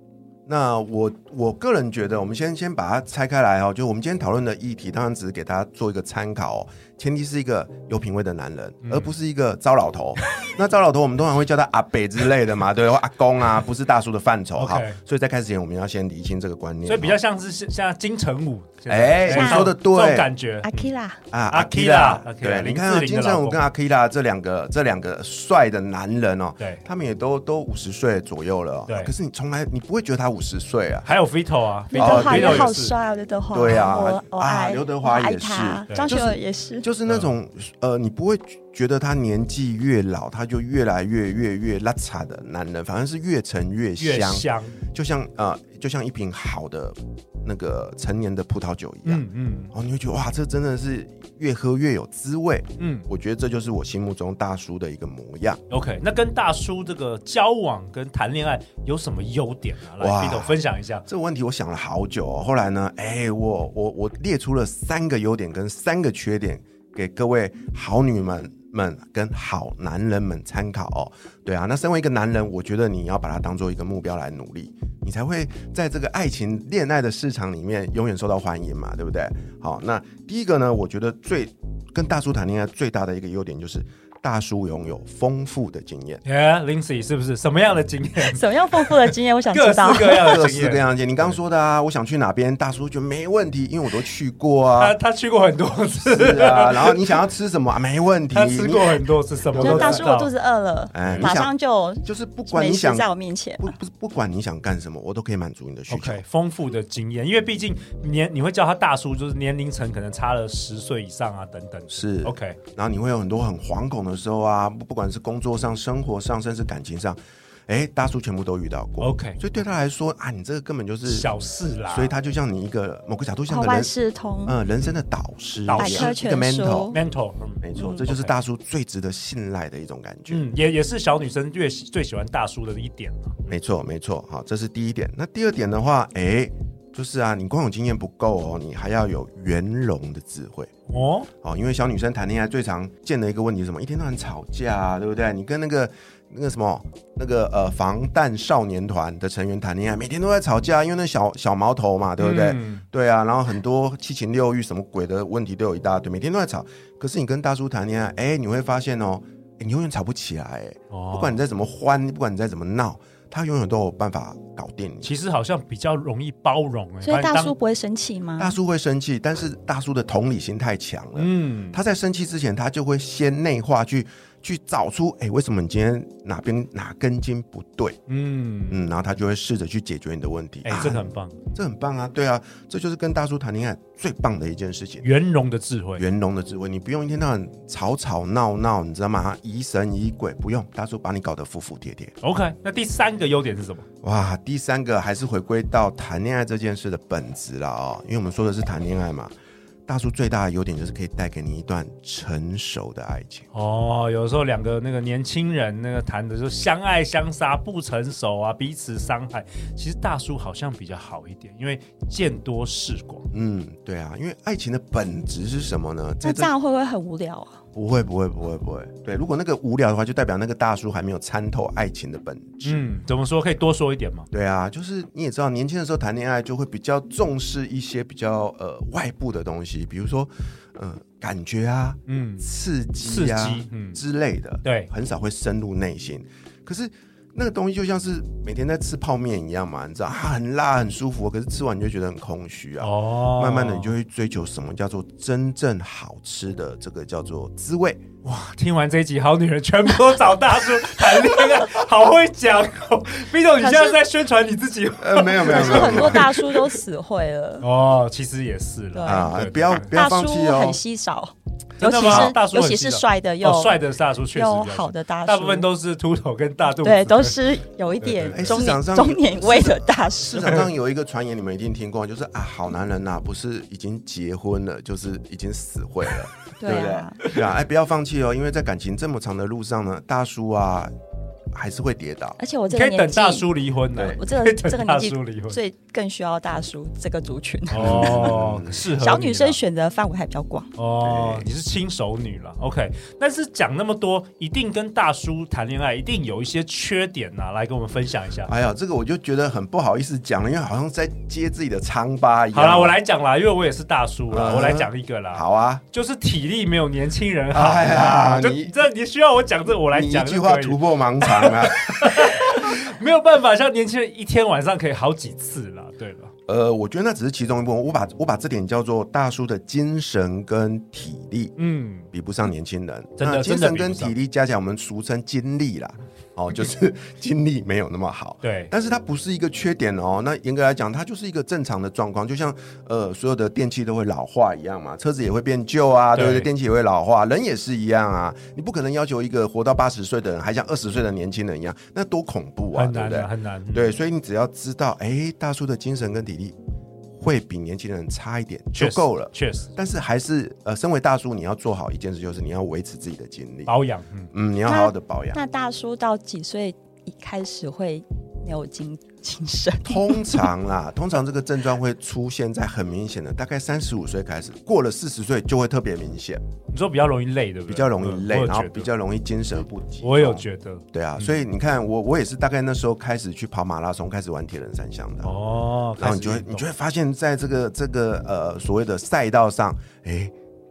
那我我个人觉得，我们先先把它拆开来哦。就我们今天讨论的议题，当然只是给大家做一个参考哦。前提是一个有品味的男人，嗯而不是一个糟 老头。那糟老头，我们通常会叫他阿北之类的嘛，对，或阿公啊，不是大叔的范畴。好 OK，所所以在开始前，我们要先理清这个观念哦。以比较像是像像金城武，哎这种你说得这种对感觉阿 k i r a 啊阿阿 Kira，基拉阿，Kira，对，林你看志啊，玲金的老城武公跟阿 k 拉这两个这两个帅的男人哦，对他们也都都五十岁左右了、哦，对可是你从来你不会觉得他五十岁啊。还有 Vito 啊刘德哦华对也，Vito 好也是帅啊，刘德华。对啊我我啊爱刘德华我爱也是他对张学就是友也是。就是那种、呃，你不会觉得他年纪越老，他就越来越越越拉碴的男人，反而是越沉越香，越香，就像呃，就像一瓶好的那个成年的葡萄酒一样，嗯嗯哦，你会觉得哇，这真的是越喝越有滋味。嗯我觉得这就是我心目中大叔的一个模样。 ，OK，那跟大叔这个交往跟谈恋爱有什么优点啊？来哇，Vito 分享一下。这个问题我想了好久、哦，后来呢，哎，我我我列出了三个优点跟三个缺点给各位好女们们跟好男人们参考哦。对啊，那身为一个男人，我觉得你要把它当做一个目标来努力，你才会在这个爱情恋爱的市场里面永远受到欢迎嘛，对不对？好，那第一个呢，我觉得最跟大叔谈恋爱最大的一个优点就是大叔拥有丰富的经验。耶，Lindsay 是不是什么样的经验？什么样丰富的经验？我想各知式道。 各样各啊的经式验各。样的经验，你刚说的啊，我想去哪边，大叔觉得没问题，因为我都去过他啊，他去过很多次， 是啊。然后你想要吃什么啊，没问题， 他吃过很多次，什么都知就是道大叔，我肚子饿了哎，你马想上就你就是不管美你食想在我面前。不不不管你想干什么，我都可以满足你的需求。 OK，丰富的经验，因为毕竟年你会叫他大叔，就是年龄层可能差了十岁以上啊，等等的。是 OK，然后你会有很多很惶恐的时候啊，不不管是工作上、生活上，甚至感情上，哎，大叔全部都遇到过。 OK 所以对他来说啊，你这个根本就是，小事啦。所以他就像你一个某个角度像哦个万人，事通，嗯、人生的导师一样，导师百科一个全书 mentor。 mentor，嗯没错，这就是 OK 大叔最值得信赖的一种感觉。嗯，也也是小女生越喜最喜欢大叔的一点啊了。没错，没错，好，这是第一点。那第二点的话，哎，就是啊，你光有经验不够哦，你还要有圆融的智慧。哦，哦，因为小女生谈恋爱最常见的一个问题是什么？一天到晚吵架、啊，对不对？你跟那个那个什么那个呃防弹少年团的成员谈恋爱，每天都在吵架，因为那小小毛头嘛，对不对？嗯对啊，然后很多七情六欲什么鬼的问题都有一大堆，每天都在吵。可是你跟大叔谈恋爱，哎，你会发现哦，哎你永远吵不起来，哎哦不管你再怎么欢，不管你再怎么闹，他永远都有办法搞定你。其实好像比较容易包容哎、所以把你大当叔，不会生气吗？大叔会生气，但是大叔的同理心太强了，嗯，他在生气之前，他就会先内化去去找出，哎、为什么你今天哪边哪根筋不对？嗯，嗯，然后他就会试着去解决你的问题。哎、啊这个很棒，这很棒啊，对啊，这就是跟大叔谈恋爱最棒的一件事情。圆融的智慧。圆融的智慧，你不用一天到晚吵吵闹闹，你知道吗？疑神疑鬼，不用大叔把你搞得服服帖帖。 OK，那第三个优点是什么？哇，第三个还是回归到谈恋爱这件事的本质了哦，因为我们说的是谈恋爱嘛。大叔最大的优点就是可以带给你一段成熟的爱情。哦，有时候两个那个年轻人那个谈的就相爱相杀，不成熟啊，彼此伤害。其实大叔好像比较好一点，因为见多识广。嗯，对啊，因为爱情的本质是什么呢？这那这样会不会嗯很无聊啊？不会不会不会不会。对，如果那个无聊的话，就代表那个大叔还没有参透爱情的本质。嗯，怎么说？可以多说一点吗？对啊，就是你也知道，年轻的时候谈恋爱就会比较重视一些比较呃外部的东西，比如说呃感觉啊、嗯，刺激啊刺激嗯之类的，对很少会深入内心。可是那个东西就像是每天在吃泡面一样嘛，你知道， 啊、很辣很舒服，可是吃完你就觉得很空虚啊。哦慢慢的，你就会追求什么叫做真正好吃的这个叫做滋 味。听完这一集，好女人全部都找大叔谈恋爱，好会讲哦。毕总，你现在是在宣传你自己吗呃，没有 没可有是没有很多大叔都死会 了，哦，其实也是了对啊对，不要对不要大放叔弃很哦。稀少，真尤的其吗是大叔很稀少尤其是帅的又哦，帅的大叔确实又比较好的大叔，大部分都是秃头跟大肚子，对，都是有一点对对对中哎市场年上中年味的大叔市。场上有一个传言，你们一定听过，就是啊，好男人呐、不是已经结婚了，就是已经死会了，对对啊，不对？对啊，哎，不要放弃哦，因为在感情这么长的路上呢，大叔啊还是会跌倒。而且我你这可个以等年纪，大叔离婚的对，我 这可以个等这个大年纪叔离婚。最更需要大叔这个族群。哦，适合你啦小女生选择范围还比较广，哦，你是轻熟女了，OK。但是讲那么多，一定跟大叔谈恋爱，一定有一些缺点呐、来跟我们分享一下。哎呀，这个我就觉得很不好意思讲了，因为好像在揭自己的疮疤一样。好啦，我。来讲啦，因为我也是大叔啦，嗯我来讲一个啦。好啊，就是体力没有年轻人好哎啦。呀就你这你需要我讲这，我来你讲一就句话可以。突破盲肠啊！没有办法，像年轻人一天晚上可以好几次啦。对了，呃，我觉得那只是其中一部分，我把我把这点叫做大叔的精神跟体力嗯，比不上年轻人，真的那精真的神比不跟上体力加起来，我们俗称精力啦，哦，就是 精力没有那么好。对，但是它不是一个缺点哦，那严格来讲，它就是一个正常的状况，就像呃所有的电器都会老化一样嘛，车子也会变旧啊，对不对？对电器也会老化，人也是一样啊，你不可能要求一个活到八十岁的人还像二十岁的年轻人一样，那多恐怖啊，很对难不对啊，？很难。对，所以你只要知道，哎，大叔的精神跟体力会比年轻人差一点就确实够了。确实但是还是呃，身为大叔，你要做好一件事，就是你要维持自己的精力，保养，嗯，嗯，你要好好的保养。那大叔到几岁一开始会没有精精神。通常啦， 通常这个症状会出现在很明显的，大概三十五岁开始，过了四十岁就会特别明显，你说比较容易累，对不对？比较容易嗯累，我有然后觉得比较容易精神不集中。我有觉得嗯对啊，所以你看，我我也是大概那时候开始去跑马拉松，开始玩铁人三项的。哦，然后你就开会始运动你就会发现，在这个这个呃所谓的赛道上，哎，